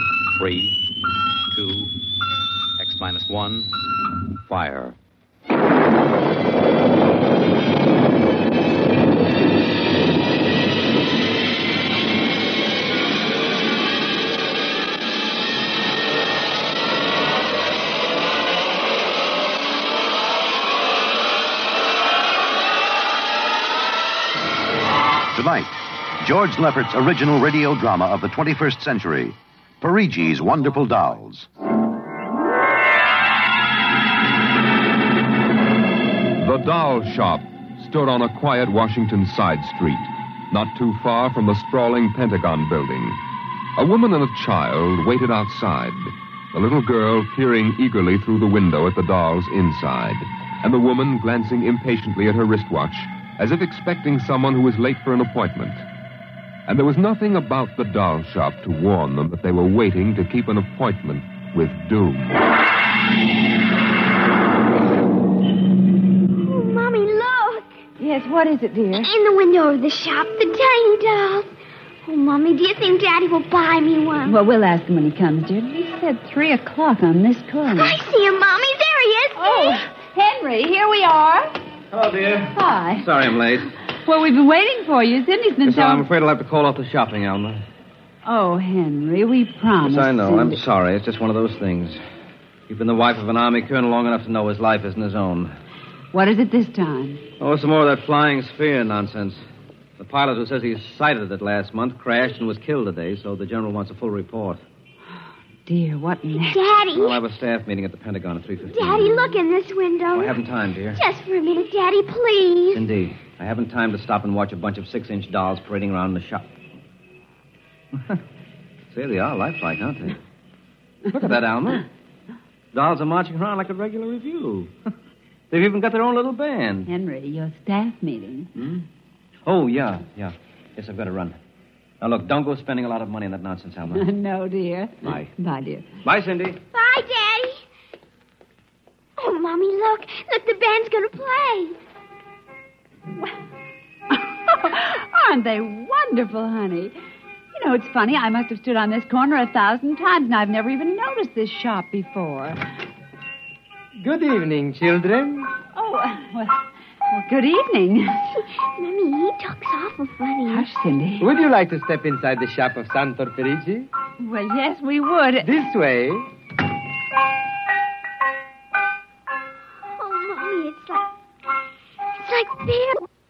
3, 2, X minus 1, fire. Tonight, George Lefferts' original radio drama of the 21st century, Parigi's Wonderful Dolls. The doll shop stood on a quiet Washington side street, not too far from the sprawling Pentagon building. A woman and a child waited outside, the little girl peering eagerly through the window at the dolls inside, and the woman glancing impatiently at her wristwatch as if expecting someone who was late for an appointment. And there was nothing about the doll shop to warn them that they were waiting to keep an appointment with doom. Oh, Mommy, look! Yes, what is it, dear? In the window of the shop, the tiny dolls. Oh, Mommy, do you think Daddy will buy me one? Well, we'll ask him when he comes, dear. He said three o'clock on this corner. Oh, I see him, Mommy. There he is. Henry, here we are. Hello, Oh, dear. Hi. Sorry I'm late. Well, we've been waiting for you. Cindy's been Yes, I'm telling. afraid I'll have to call off the shopping, Alma. Oh, Henry, we promised. Yes, I know. I'm Ah, Cindy- sorry. It's just one of those things. You've been the wife of an army colonel long enough to know his life isn't his own. What is it this time? Oh, some more of that flying sphere nonsense. The pilot who says he sighted it last month crashed and was killed today, so the general wants a full report. Dear, what next? Daddy, We'll have a staff meeting at the Pentagon at 3.15. Daddy, look in this window. Oh, I haven't time, dear. Just for a minute, Daddy, please. Indeed. I haven't time to stop and watch a bunch of six-inch dolls parading around the shop. Say, they are lifelike, aren't they? Look at that, Alma. Dolls are marching around like a regular review. They've even got their own little band. Henry, your staff meeting. Oh, yeah, yeah. Yes, I've got to run. Now, look, don't go spending a lot of money on that nonsense, Alma. no, dear. Bye. Bye, dear. Bye, Cindy. Bye, Daddy. Oh, Mommy, look. Look, the band's going to play. Aren't they wonderful, honey? You know, it's funny. I must have stood on this corner a thousand times, and I've never even noticed this shop before. Good evening, children. Oh, uh, well, well good evening. Mommy, he talks awful funny. Hush, Cindy. Would you like to step inside the shop of Santor Perici? Well, yes, we would. This way. Oh, Mommy, it's like... It's like beer.